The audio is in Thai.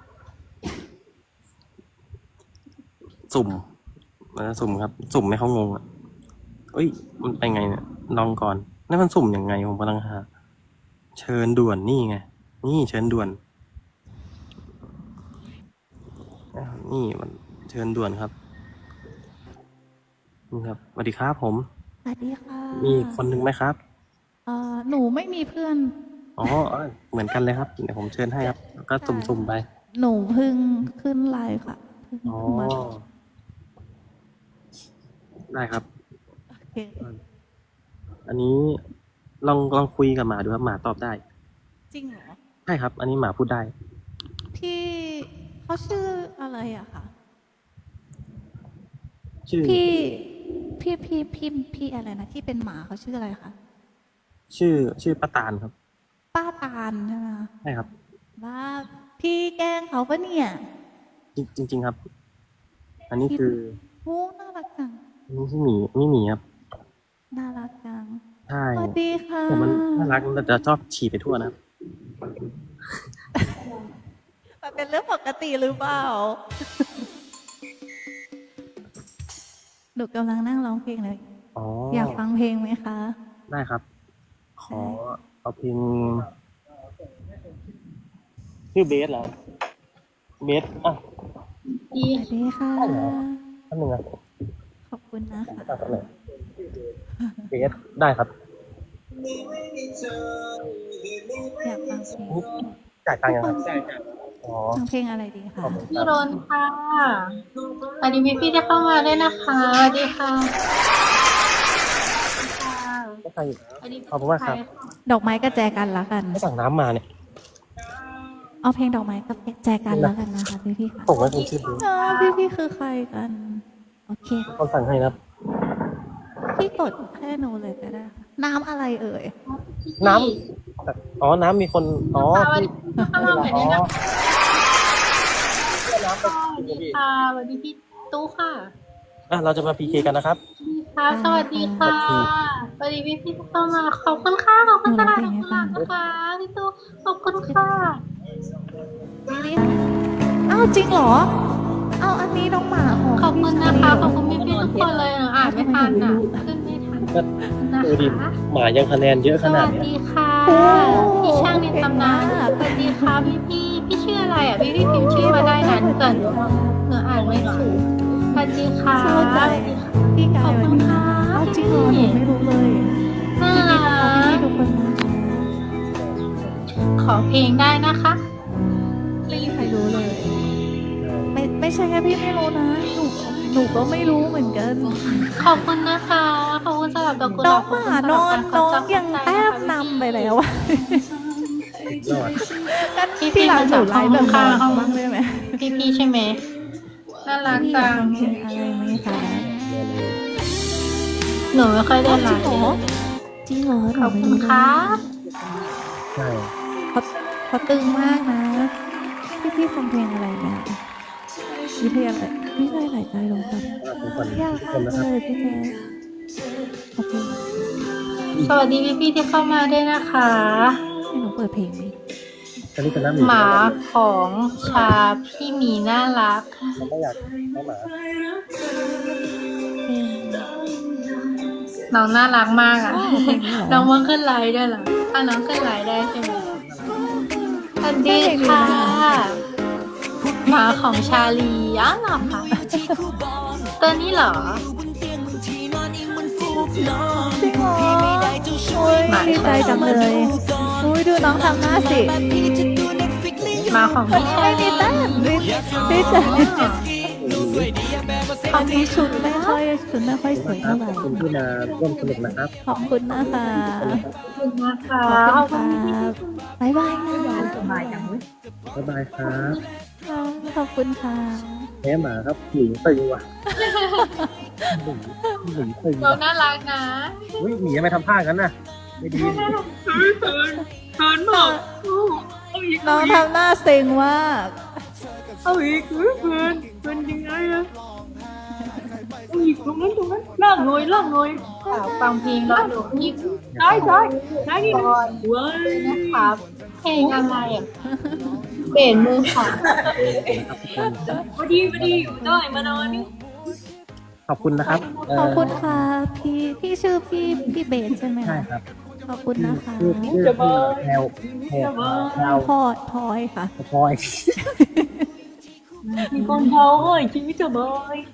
สุ่มมันะสุ่มครับ สุ่มให้เขางงอะเอ้ย มันไปไงเนี่ยลองก่อนนั่นมันสุ่มยังไงผมกำลังหาเชิญด่วนนี่ไง นี่เชิญด่วนอ่า นี่มันเชิญด่วนครับนี่ครับสวัสดีครับผม สวัสดีค่ะมีคนหนึ่งไหมครับ เอ่อหนูไม่มีเพื่อน อ๋อเอ้ยเหมือนกันเลยครับ เดี๋ยวผมเชิญให้ครับแล้วก็สุ่มๆไป หนูเพิ่งขึ้นไลน์ค่ะเพิ่งอ๋อ มาได้ครับ โอเคอันนี้ลองลองคุยกับหมาดูครับหมาตอบได้ จริงเหรอ ใช่ครับ อันนี้หมาพูดได้ พี่ เขาชื่ออะไรอะคะชื่อพี่พี่พี่พี่พี่อะไรนะที่เป็นหมาเขาชื่ออะไรคะชื่อชื่อป้าตาลครับ ป้าตาลใช่ไหมคะใช่ครับว่าพี่แกล้งเขาปะเนี่ยจริงจริง ๆ ครับ อันนี้คือโอ้น่ารักจังอันนี้ที่หมีนี่หมีครับน่ารักจังใช่สวัสดีค่ะแต่มันน่ารักมันจะชอบฉี่ไปทั่วนะครับ มันเป็นเรื่องปกติหรือเปล่า หนูกำลังนั่งร้องเพลงเลย อ๋อออยากฟังเพลงไหมคะ ได้ครับ ขอเอาเพลงชื่อเบสเหรอเบสอะดีสวัสดีค่ะท่านหนึ่งอะขอบคุณนะคะ ตัดกันเลยเบสได้ครับอยากฟังเพลง จ่ายตังค์ยังครับ อ๋อฟังเพลงอะไรดีคะ ขอบคุณคพี่รับ รนค่ะสวัสดีพี่พี่ๆที่เข้ามาด้วยนะคะสวัสดีค่ะก็ใส่สวัสดีขอบคุณมากครับ ดอกไม้กับแจกันละกัน ไม่สั่งน้ำมาเนี่ยเอาเพลงดอกไม้กับแจกันละกันนะคะพี่พี่ๆค่ะผมว่าคุณชื่อเบสพี่พี่ๆคือใครกัน โอเค คนสั่งให้นะครับพี่กดให้หนูเลยก็ได้ค่ะน้ำอะไรเอ่ย น้ำอ๋อ น้ำมีคน อ๋อสวัสที่ดีเข้ามาใหม่ด้วยนะน้ำไปสวัส ดีค่ะสวัสดีพี่ตู้ค่ะอะเราจะมาพีเคกันนะครับครับสวัสดีค่ะสวัสดีพี่พี่ๆที่เข้ามาขอบคุณค่ะขอบคุณค่ะขอบคุณค่ะนะคะพี่ตู้ขอบคุณค่ะพี่พี่อ้าวจริงเหรอเอาอันนี้น้องหมาของขอบคุณนะคะขอบคุณพี่พี่ๆทุกคนเลยหนูอ่านไม่ทันอะขึ้นไม่ทันก็นะดูดิคะหมายังคะแนนเยอะสขนาวัดสเนี้ยดีค่ะพี่ช่างในตำนานสวัสดีค่ะพี่พี่พี่ชื่ออะไรอะพี่พี่พิมพ์ชื่อมาได้ นะหนูเกิดหนูหนูอ่านไม่ถูกสวัสดีค่ะเศร้าใจพี่กายขอบคุณค่ะจริงเหรอหนูไม่รู้เลยน่ารักขอเพลงได้นะคะไม่มีใครรู้เลย ไม่ไม่ใช่แค่พี่ไม่รู้นะหนูหนูก็ไม่รู้เหมือนกัน ขอบคุณนะคะขอบคุณสำหรับดอกกุหลาบงขอบหมานรับอนน้องยังแต้มนำไปแล้ว อะยอดงั้นพี่หลังหนูไลฟ์แบบน้องบ้างได้ไหมพี่พี่ใช่ไหมน่ารักพี่อยาจักงฟังเพลงอะไรไหมคะหนูไม่ค่อยได้จไลริงฟ์เหรอจริงเหรอขอบคุณค่ะใช่เขาเขาตึงมากนะ พี่พี่ฟังเพลงอะไรเนี่ยวิทยาอะไรวิทยาไหนใจลงกันทุกคนยากทุกมาคนนะครับกเลยพี่แจ๊ขอบคุณสวัสดีพี่พี่ๆที่เข้ามาด้วยนะคะให้หนู เปิดเพลงไหมอันนี้คือน้ำหมีหมาของชาพี่หมีน่ารักเราไม่อยากให้หมาเพลงน้องน่ารักมากอะเพลงนี้เหรอน้องว่าขึ้นไลน์ด้วยเหรอถ้าน้องขึ้นไลน์ได้ใช่ไหมสวัสดีค่ะ หมาของชาลีอ๋อเหรอคะตัวนี้เหรอจริงเหรอโอ้ยดีใจจังเลย อุ้ยดูน้องทำหน้าสิหมาของพี่ชาไม่ลีมีแต้มดีใจอันนี้ชุดไม่ค่อยชุดไม่ค่อยสวยครัเท่าบไหร่ขอบคุณที่มาร่วมสนุกนะครับ ขอบคุณนะคะขอบคุณนะคะขอบคุณครับบ๊ายบายนะสบายจังเว้ยบ๊ายบายครับขอบคุณค่ะแพ้หมาครับหมีตึงว่ะหมีหมีตึงเราน่ารักนะอุ้ยหมีทำไมทำท่ากันน่ะ ไม่ดีเกินมากน้องทำหน้าเซ็งมากเอาอีกเพื่อนเพื่อนยังไงอะเอาอีกตรงนั้นตรงนั้นล่างหน่อยล่างหน่อยฝากฟังเพลงเราดูนี่ได้ได้ได้นี่ก่อนเว้ยนะครับเพลงอะไรอะเปลี่ยนมือค่ะพอดีพอดีอยู่ได้มานอนนี่ขอบคุณนะครับเขอบคุณค่ะ พี่ พี่ชื่อพี่ พี่เบสใช่ไหมใช่คะครับ ขอบคุณนะคะชื่อชื่อแพลวแพลวแพลวพอดพลอยค่ะ พลอย มีคนเขาเอ้ยชีวิตจะบอย